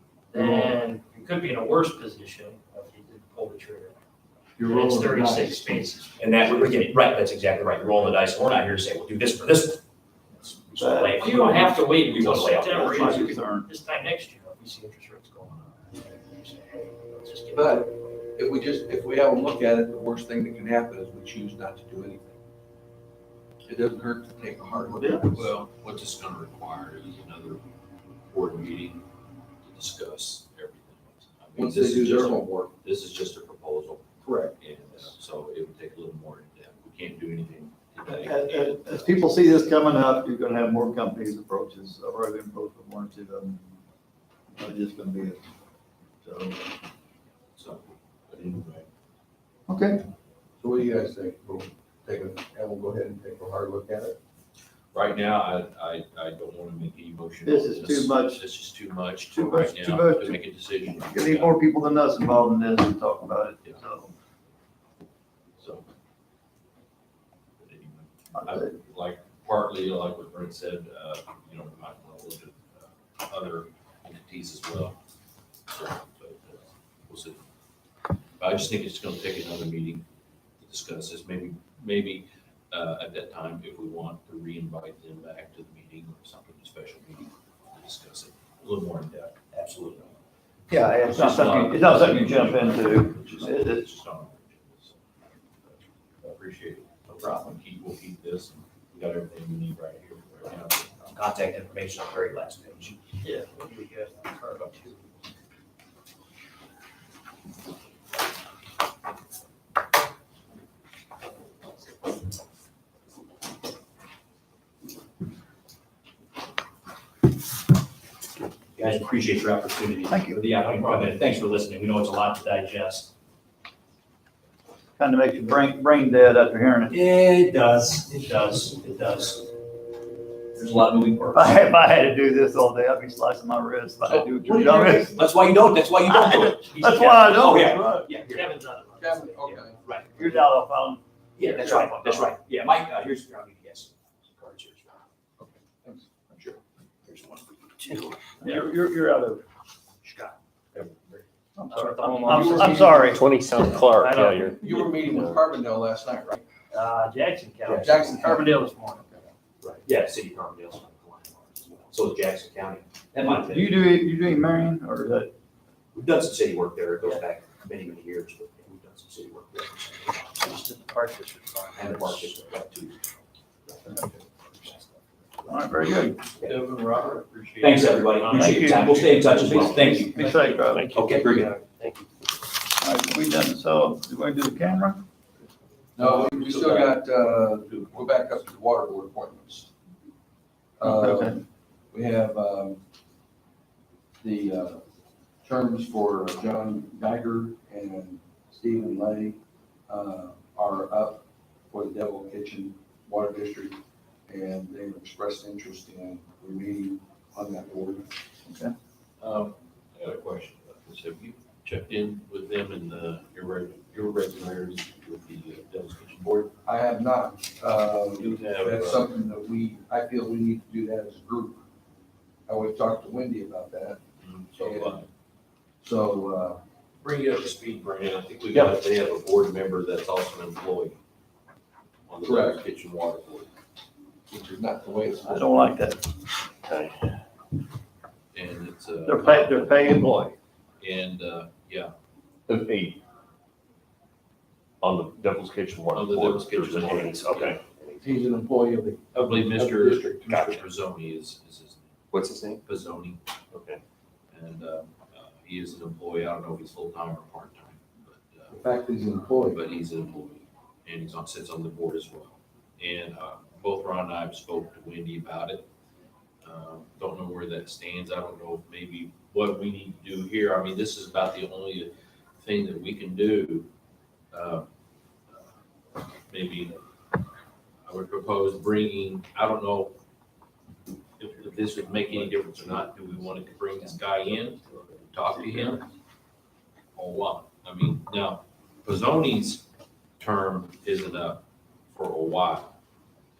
then you could be in a worse position if you didn't pull the trigger. You're And It's rolling the dice. thirty-six basis. And that, we're getting, right, that's exactly right. You're rolling the dice. We're not here to say, we'll do this for this. one. It's- we just wanna lay Well, out- you don't have to wait We until want to lay out. September, the you options. can- this time next year, if we see interest rates going up. you say, hey, let's just get- But if we just, if we haven't looked at it, the worst thing that can happen is we choose not to do anything. It doesn't hurt to take a hard look. at it. Well, what this is gonna require is another board meeting to discuss everything. I mean, Once they this is do their just a- homework. This is just a proposal, Correct. and uh, so it would take a little more in depth. We can't do anything today. As, as- as people see this coming up, you're gonna have more companies approaches, or have approached one or two of them. It's just gonna be it. So, So, but anyway. okay, So what do you guys think? We'll take a, and we'll go ahead and take a hard look at it. Right now, I, I, I don't wanna make any motion. This on is too much. This is too much Too to much, right too now, much. to make a decision. you need more people than us involved in this to talk about it, so. So. But anyway, I would like, partly like what Brent said, uh, you know, we might want to look at uh, other entities as well. So, but, uh, We'll see. But I just think it's gonna take another meeting to discuss this, maybe, maybe, uh, at that time, if we want to re-invite them back to the meeting or something, a special meeting to discuss it a little more in depth. Absolutely. Yeah, it's not something, it's not something you jump into. It's just- it's just on our agenda, so. I Appreciate it. No problem. Keep, we'll keep this. and We got everything we need right here. right now. Contact information on the very last page. Yeah. we'll do that on card two. Guys, appreciate your opportunity. Thank you. For the opportunity. Thanks for listening. We know it's a lot to digest. Kind of makes your brain, brain dead after hearing it. It does. It does. It does. There's a lot of moving If I parts. had, if I had to do this all day, I'd be slicing my wrist, but I do. What did you miss? That's why you don't, that's why you don't do it. That's why I Oh, don't. yeah, Right. yeah, yeah. Kevin's on it. Kevin, okay. Right. You're down off on. Yeah, that's right, that's right. Yeah, Mike, uh, here's, I'll give you guys some cards here. Sure. Here's one for you too. You're, you're, you're out of. it. Scott. I'm That's what sorry. the home I'm, office I'm is. sorry. Twenty-some Clark, I know. yeah, you're, You were meeting with Carbondale last night, right? Uh, Jackson County. Jackson County. Carbondale this morning. Right, yeah, City of Carbondale's on the line as well. So is Jackson County. That might Do be, you do, you doing Marion or is that? we've done some city work there. It goes back many, many years, but we've done some city work there. Just in the park district. And the park district, about two years. All right, very good. Kevin, Robert, appreciate it. Thanks, everybody. Uh, Appreciate your time. We'll stay in touch as well. Thank you. Be safe, brother. thank you. Okay, very good. Thank you. All right, we done, so, do we do the camera? No, we- we still got, uh, we're back up to the water board appointments. Uh, Okay. We have um, the uh, terms for John Geiger and Stephen Lay uh, are up for the Devil Kitchen Water District, and they've expressed interest in remaining on that board. Um, I got a question about this. Have you checked in with them and uh, the irreg- irregularities with the uh, Devil's Kitchen Board? I have not. um, You have, That's uh, something that we, I feel we need to do that as a group. I would talk to Wendy about that, so, uh, so uh, Bring you up to speed, Brandon. I think we got, they have a board member that's also an employee on the Devil's Correct. Kitchen Water Board. which is not the way it's. I don't like that. And it's a. They're paid, they're paid employee. And, uh, yeah, There's eight. On the Devil's Kitchen one. On the Devil's Kitchen There's an one. eight, Okay. He's an employee of the I believe Of the Mr. district. Mr. Pizzoni is, is his What's his name? Pizzoni, Okay. and, uh, uh, he is an employee. I don't know if he's full-time or part-time, but, uh, The fact that he's an employee. but he's an employee, and he's on, sits on the board as well. And, uh, both Ron and I have spoke to Wendy about it. Um, Don't know where that stands. I don't know if maybe what we need to do here. I mean, this is about the only thing that we can do. Uh, Maybe I would propose bringing, I don't know if if this would make any difference or not. Do we want to bring this guy in, talk to him? Or what? I mean, now, Pizzoni's term isn't up for a while.